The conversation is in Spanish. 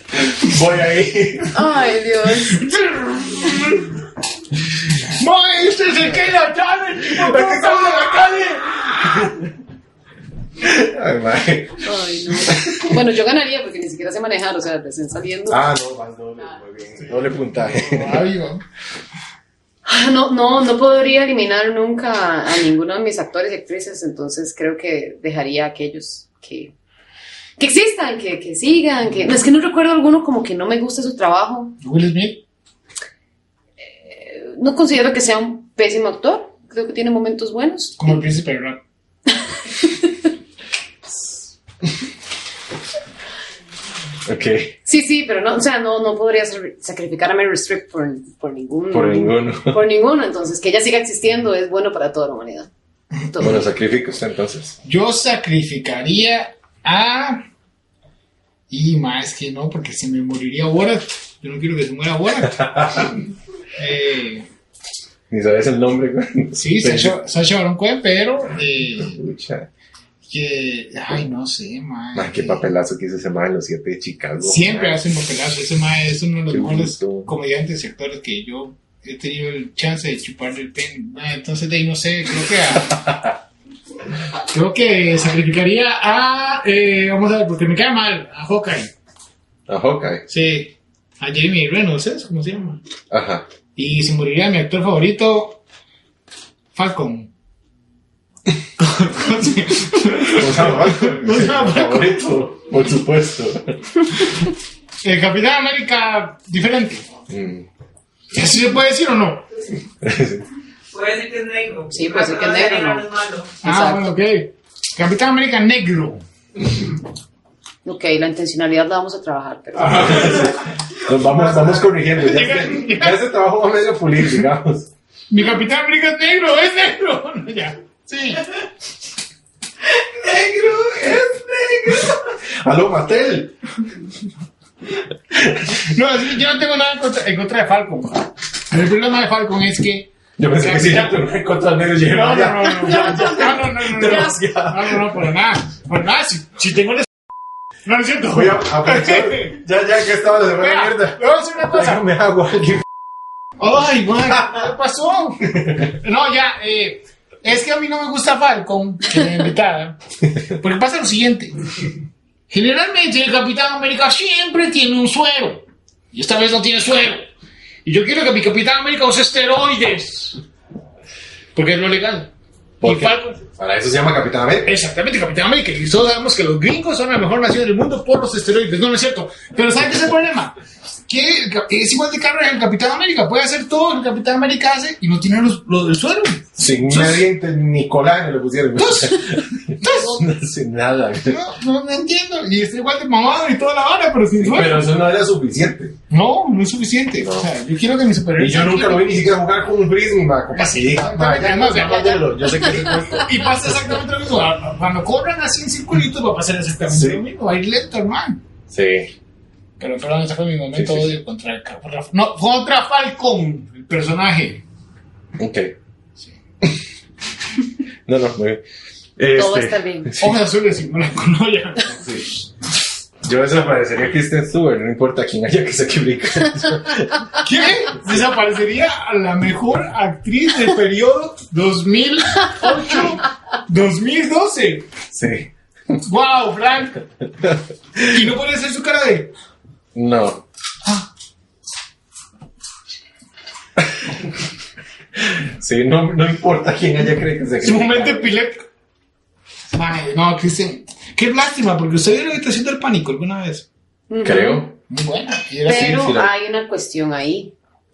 Voy ahí. Ay, Dios. ¡Mae, usted se Keila Challenge! ¡Aquí estamos en la calle! Ay, madre. Ay, no. Bueno, yo ganaría porque ni siquiera sé manejar, o sea, recién saliendo. Ah, no, vas doble. Muy bien. Doble puntaje. Ay, va. Ah, No, no, no podría eliminar nunca a ninguno de mis actores y actrices, entonces creo que dejaría a aquellos que, que existan, que, que sigan, que... No, es que no recuerdo alguno como que no me gusta su trabajo. Will Smith. Eh, No considero que sea un pésimo actor, creo que tiene momentos buenos. Como el príncipe del rap. Ok. Sí, sí, pero no, o sea, no, no podría sar- sacrificar a Mary Streep por, por ninguno. Por ninguno. Por ninguno, entonces que ella siga existiendo es bueno para toda la humanidad. Todo. Bueno, sacrifica usted entonces. Yo sacrificaría a. Y más que no, porque se me moriría Borat. Yo no quiero que se muera Borat. eh, Ni sabes el nombre, güey. sí, Sasha, Sasha Baron Cohen, pero. eh, Pucha. que. Ay, no sé, man. Ay, qué papelazo que hizo ese man en los siete de Chicago. Siempre man. hace un papelazo. Ese mae es uno de los Qué mejores bruto. comediantes y actores que yo he tenido el chance de chuparle el pen. Ah, entonces, de ahí no sé, creo que a- creo que sacrificaría a. eh, vamos a ver, porque me cae mal, a Hawkeye. A Hawkeye. Sí, a Jamie Reynolds, ¿es cómo se llama? Ajá. Y se moriría mi actor favorito, Falcon. ¿Cómo se- Por sea, favorito, por supuesto. el Capitán América diferente. Mm. ¿Eso se puede decir o no? Puede ser que es negro. Sí, puede ser que es Pero negro, no ¿no? es malo. Ah, bueno, ok. Capitán América Negro. Ok, la intencionalidad la vamos a trabajar, pero... Nos vamos, vamos corrigiendo. Ya, este- ya este trabajo va medio pulir, digamos. Mi Capitán América es negro, es negro. No, ya. Sí. ¡Negro! ¡Es negro! ¡Aló, Matel! No, es que yo no tengo nada en contra, en contra de Falcon. El problema de Falcon es que. Yo pensé que sí, ya te lo encontré al negro. y dije, No, no, vaya. no, no, ya, ya. no, no, no, no, no, Demasiado. no, no, no, por nada, por nada, si, si tengo el... No, no es cierto. Voy a aprovechar. Ya, ya que estaba de Vea, la mierda. le voy a decir una cosa. Déjame agua. aquí. Ay, man, ¿qué pasó? No, ya, eh, es que a mí no me gusta Falcon, que me invitada, porque pasa lo siguiente. Generalmente el Capitán América siempre tiene un suero, y esta vez no tiene suero. Y yo quiero que mi Capitán América use esteroides, porque es lo legal. ¿Por Y qué? Falcon, Para eso se llama Capitán América. exactamente, Capitán América, y todos sabemos que los gringos son la mejor nación del mundo por los esteroides, no, no es cierto. Pero ¿saben qué es el problema? que es igual de caro el Capitán América. Puede hacer todo lo que el Capitán América hace y no tiene los, lo del suero. Sin media inte- ni colágeno le pusieron. Entonces, No, Sin nada. no, no, no entiendo. Y está igual de mamado y toda la vara, pero sin suero. Pero eso no era suficiente. no, no es suficiente. No. O sea, yo quiero que mi superhéroe. Y yo nunca lo vi ni siquiera jugar con un prisma. Así, Así, vaya, además, no, además. váyalo. Yo sé que se cuesta. Y pasa exactamente lo mismo. Cuando corran así en circulitos va a pasar exactamente Sí. lo mismo. Va a ir lento, hermano. Sí. Pero perdón, ese fue mi momento Sí, sí, odio contra, contra- no, contra Falcon, el personaje. Ok. No, no, muy bien. Este, Todo está bien. Hojas azules y melancoloya. Sí. Yo eso me parecería que esté en Stuber, no importa quién haya que se equivoque. ¿Qué? Desaparecería a la mejor actriz del periodo 2008-2012. Sí. ¡Wow, Frank! Y no puede ser su cara de. No. Sí, no, no importa quién haya creído que se Su equivoque. momento epiléptico. Mae, no, Cristian. Qué lástima, porque usted vio la habitación del pánico alguna vez. Creo. Muy buena. Y era así. Pero sí, la- hay una cuestión ahí.